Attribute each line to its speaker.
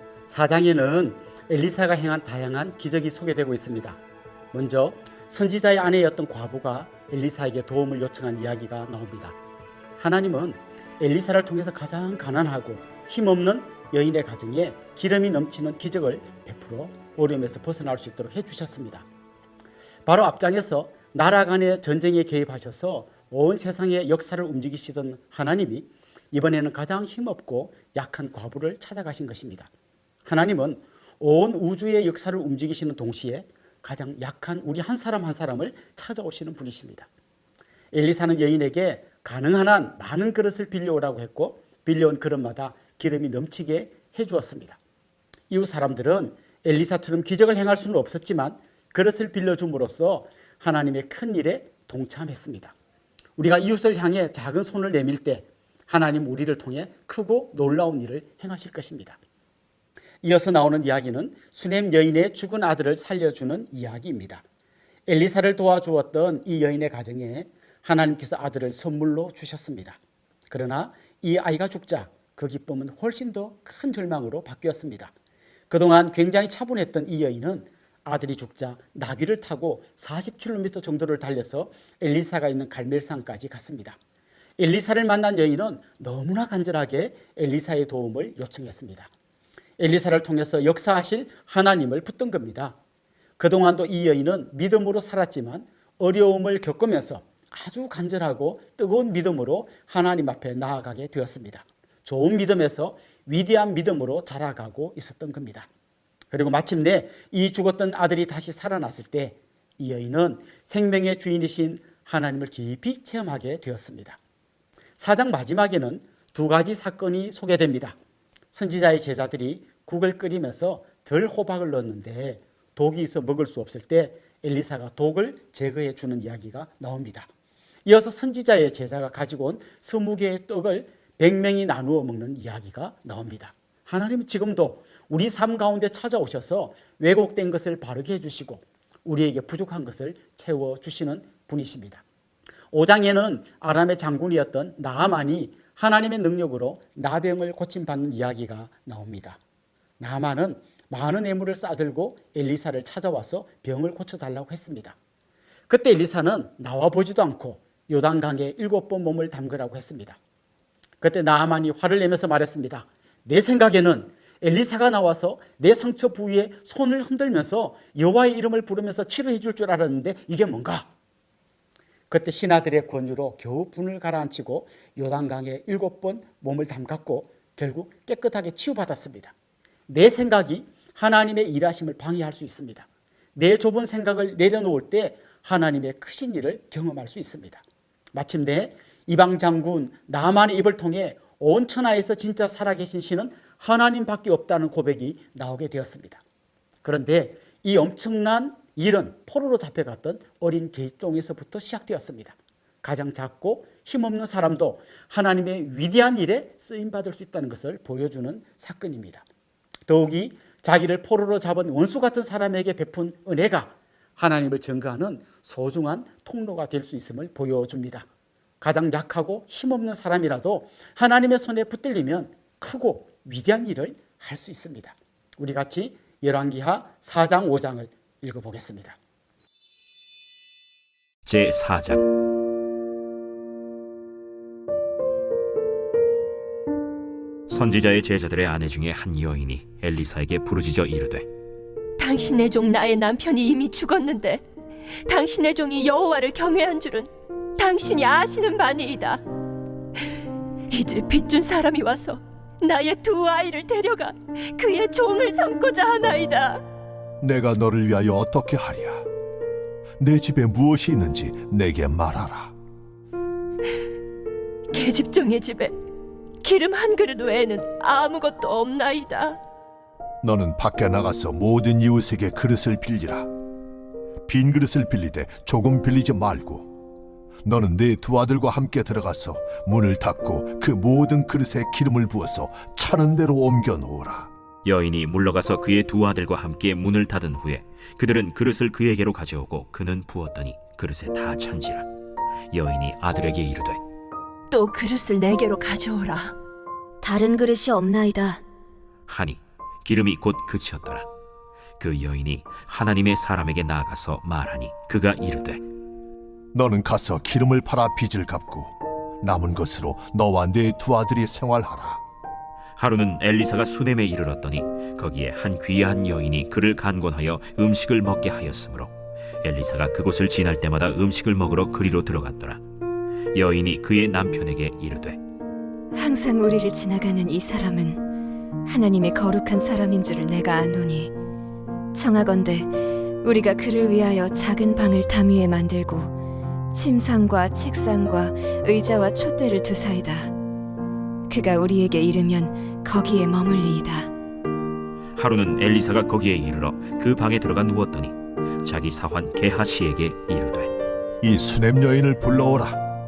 Speaker 1: 사장에는 엘리사가 행한 다양한 기적이 소개되고 있습니다. 먼저 선지자의 아내였던 과부가 엘리사에게 도움을 요청한 이야기가 나옵니다. 하나님은 엘리사를 통해서 가장 가난하고 힘없는 여인의 가정에 기름이 넘치는 기적을 베풀어 어려움에서 벗어날 수 있도록 해주셨습니다. 바로 앞장에서 나라 간의 전쟁에 개입하셔서 온 세상의 역사를 움직이시던 하나님이 이번에는 가장 힘없고 약한 과부를 찾아가신 것입니다. 하나님은 온 우주의 역사를 움직이시는 동시에 가장 약한 우리 한 사람 한 사람을 찾아오시는 분이십니다. 엘리사는 여인에게 가능한 한 많은 그릇을 빌려오라고 했고 빌려온 그릇마다 기름이 넘치게 해주었습니다. 이웃 사람들은 엘리사처럼 기적을 행할 수는 없었지만 그릇을 빌려줌으로써 하나님의 큰 일에 동참했습니다. 우리가 이웃을 향해 작은 손을 내밀 때 하나님 우리를 통해 크고 놀라운 일을 행하실 것입니다. 이어서 나오는 이야기는 수넴 여인의 죽은 아들을 살려주는 이야기입니다. 엘리사를 도와주었던 이 여인의 가정에 하나님께서 아들을 선물로 주셨습니다. 그러나 이 아이가 죽자 그 기쁨은 훨씬 더 큰 절망으로 바뀌었습니다. 그동안 굉장히 차분했던 이 여인은 아들이 죽자 나귀를 타고 40km 정도를 달려서 엘리사가 있는 갈멜산까지 갔습니다. 엘리사를 만난 여인은 너무나 간절하게 엘리사의 도움을 요청했습니다. 엘리사를 통해서 역사하실 하나님을 붙든 겁니다. 그동안도 이 여인은 믿음으로 살았지만 어려움을 겪으면서 아주 간절하고 뜨거운 믿음으로 하나님 앞에 나아가게 되었습니다. 좋은 믿음에서 위대한 믿음으로 자라가고 있었던 겁니다. 그리고 마침내 이 죽었던 아들이 다시 살아났을 때 이 여인은 생명의 주인이신 하나님을 깊이 체험하게 되었습니다. 사장 마지막에는 두 가지 사건이 소개됩니다. 선지자의 제자들이 국을 끓이면서 덜 호박을 넣었는데 독이 있어 먹을 수 없을 때 엘리사가 독을 제거해 주는 이야기가 나옵니다. 이어서 선지자의 제자가 가지고 온 스무 개의 떡을 백 명이 나누어 먹는 이야기가 나옵니다. 하나님은 지금도 우리 삶 가운데 찾아오셔서 왜곡된 것을 바르게 해주시고 우리에게 부족한 것을 채워 주시는 분이십니다. 5장에는 아람의 장군이었던 나아만이 하나님의 능력으로 나병을 고침받는 이야기가 나옵니다. 나아만은 많은 애물을 싸들고 엘리사를 찾아와서 병을 고쳐달라고 했습니다. 그때 엘리사는 나와 보지도 않고 요단강에 일곱 번 몸을 담그라고 했습니다. 그때 나아만이 화를 내면서 말했습니다. 내 생각에는 엘리사가 나와서 내 상처 부위에 손을 흔들면서 여호와의 이름을 부르면서 치료해 줄 줄 알았는데 이게 뭔가? 그때 신하들의 권유로 겨우 분을 가라앉히고 요단강에 일곱 번 몸을 담갔고 결국 깨끗하게 치유받았습니다. 내 생각이 하나님의 일하심을 방해할 수 있습니다. 내 좁은 생각을 내려놓을 때 하나님의 크신 일을 경험할 수 있습니다. 마침내 이방 장군 나만의 입을 통해 온 천하에서 진짜 살아계신 신은 하나님밖에 없다는 고백이 나오게 되었습니다. 그런데 이 엄청난 일은 포로로 잡혀갔던 어린 개똥에서부터 시작되었습니다. 가장 작고 힘없는 사람도 하나님의 위대한 일에 쓰임 받을 수 있다는 것을 보여주는 사건입니다. 더욱이 자기를 포로로 잡은 원수 같은 사람에게 베푼 은혜가 하나님을 증거하는 소중한 통로가 될 수 있음을 보여줍니다. 가장 약하고 힘없는 사람이라도 하나님의 손에 붙들리면 크고 위대한 일을 할 수 있습니다. 우리 같이 열왕기하 4장 5장을 읽어보겠습니다.
Speaker 2: 제 4장 선지자의 제자들의 아내 중에 한 여인이 엘리사에게 부르짖어 이르되
Speaker 3: 당신의 종 나의 남편이 이미 죽었는데 당신의 종이 여호와를 경외한 줄은 당신이 아시는 바니이다. 이제 빚준 사람이 와서 나의 두 아이를 데려가 그의 종을 삼고자 하나이다.
Speaker 4: 내가 너를 위하여 어떻게 하랴? 내 집에 무엇이 있는지 내게 말하라.
Speaker 3: 계집종의 집에 기름 한 그릇 외에는 아무것도 없나이다.
Speaker 4: 너는 밖에 나가서 모든 이웃에게 그릇을 빌리라. 빈 그릇을 빌리되 조금 빌리지 말고 너는 네 두 아들과 함께 들어가서 문을 닫고 그 모든 그릇에 기름을 부어서 차는 대로 옮겨 놓으라.
Speaker 2: 여인이 물러가서 그의 두 아들과 함께 문을 닫은 후에 그들은 그릇을 그에게로 가져오고 그는 부었더니 그릇에 다 찬지라 여인이 아들에게 이르되
Speaker 3: 또 그릇을 내게로 가져오라.
Speaker 5: 다른 그릇이 없나이다.
Speaker 2: 하니 기름이 곧 그치었더라. 그 여인이 하나님의 사람에게 나아가서 말하니 그가 이르되
Speaker 4: 너는 가서 기름을 팔아 빚을 갚고 남은 것으로 너와 네 두 아들이 생활하라.
Speaker 2: 하루는 엘리사가 수넴에 이르렀더니 거기에 한 귀한 여인이 그를 간곤하여 음식을 먹게 하였으므로 엘리사가 그곳을 지날 때마다 음식을 먹으러 그리로 들어갔더라. 여인이 그의 남편에게 이르되
Speaker 5: 항상 우리를 지나가는 이 사람은 하나님의 거룩한 사람인 줄을 내가 아노니 청하건대 우리가 그를 위하여 작은 방을 담 위에 만들고 침상과 책상과 의자와 촛대를 두사이다. 그가 우리에게 이르면 거기에 머물리이다.
Speaker 2: 하루는 엘리사가 거기에 이르러 그 방에 들어가 누웠더니 자기 사환 게하시에게 이르되
Speaker 4: 이 수냄 여인을 불러오라.